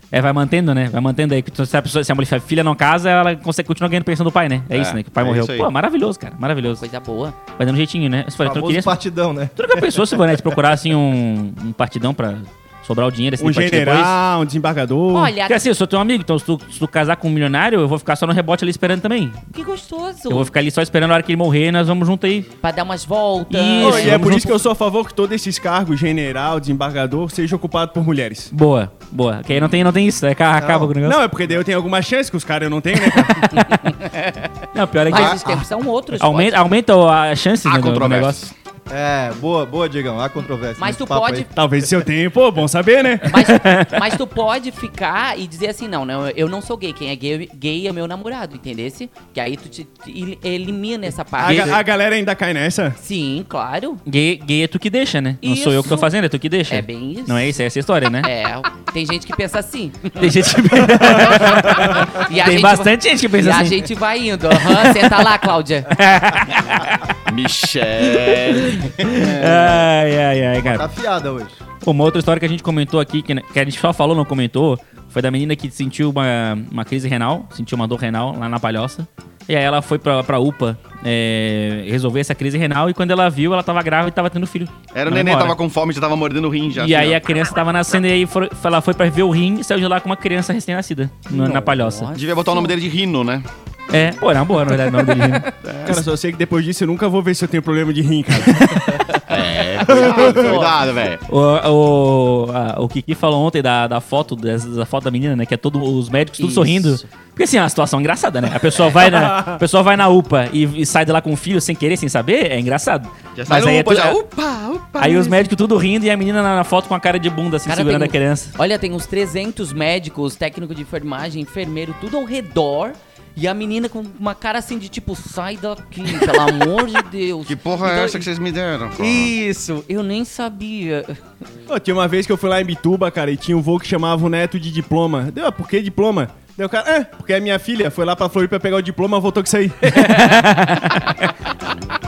É, vai mantendo, né? Vai mantendo aí. Se a, pessoa, se a mulher, se a filha não casa, ela consegue continuar ganhando pensão do pai, né? É, isso, né? Que o pai é morreu. isso aí. Pô, maravilhoso, cara. Maravilhoso. Coisa boa. Vai dando um jeitinho, né? Eu falei, tu não famoso queria. partidão, né? Tu nunca pensou, Silvanete, procurar assim um, um partidão pra sobrar o dinheiro assim Um pra ti depois? general, um desembargador. Olha, Porque assim, eu sou teu amigo, então se tu, se tu casar com um milionário, eu vou ficar só no rebote ali esperando também. que gostoso. Eu vou ficar ali só esperando a hora que ele morrer, nós vamos junto aí. Pra dar umas voltas. Isso. Oh, e é vamos por no- isso que eu sou a favor que todos esses cargos, general, desembargador, sejam ocupados por mulheres. Boa, boa. Que aí não tem, não tem isso, é ca- acaba com o negócio. Não, é porque daí eu tenho alguma chance que os caras eu não tenho, né? Não, pior é que Mas os tempos são outros. aumenta, Ah, pode. aumenta a chance Há né, do, do controvérsias. negócio. É, boa, boa, Digão, há controvérsia. Mas nesse tu papo pode aí. Talvez se eu tenho, pô, bom saber, né? Mas, mas tu pode ficar e dizer assim, não, não, eu não sou gay. Quem é gay, gay é meu namorado, entendesse? Que aí tu te, te il- elimina essa A, parte. ga- a galera ainda cai nessa. Sim, claro. Gay, gay é tu que deixa, né? Não sou eu que tô Isso. fazendo, é tu que deixa. É bem isso. Não é isso, é essa história, né? É, tem gente que pensa assim. Tem gente que- E a Tem gente bastante gente que vai, pensa E a assim. É, gente vai indo. Aham, senta lá, Cláudia. Michel. Ai, ai, ai, cara. Tá afiada hoje. Uma outra história que a gente comentou aqui, que né, que a gente só falou, não comentou, foi da menina que sentiu uma, uma crise renal, sentiu uma dor renal lá na palhoça. E aí ela foi pra, pra UPA é, resolver essa crise renal e quando ela viu, ela tava grávida e tava tendo filho. Era o na neném, mesma tava hora. com fome, já tava mordendo o rim já. E assim, aí ó. a criança tava nascendo e aí foi- ela foi pra ver o rim e saiu de lá com uma criança recém-nascida na, na palhoça. Devia botar o nome dele de Rino, né? É, pô, era uma boa, na verdade, o nome dele. né? Cara, só sei que depois disso eu nunca vou ver se eu tenho problema de rim, cara. Cuidado, Cuidado, velho. O, o, a- o Kiki falou ontem da, da foto dessa- da foto da menina, né? Que é todo, os médicos tudo Isso. sorrindo. Porque assim, é uma situação engraçada, né? A pessoa vai na, a pessoa vai na UPA e, e sai de lá com o filho sem querer, sem saber, é engraçado. Já sai no aí, é UPA, tu- já. é- Upa, upa. aí os médicos tudo rindo e a menina na, na foto com a cara de bunda, assim, Cara, segurando tem a criança. Olha, tem uns 300 médicos, técnico de enfermagem, enfermeiro, tudo ao redor. E a menina com uma cara assim de tipo, sai daqui, pelo amor de Deus. Que porra Então, é essa que vocês me deram? pô? Isso, eu nem sabia. Pô, tinha uma vez que eu fui lá em Bituba, cara, e tinha um voo que chamava o neto de diploma. Deu, ah, por que diploma? Deu, o cara, é, porque é minha filha. Foi lá pra Floripa pegar o diploma, voltou com isso aí.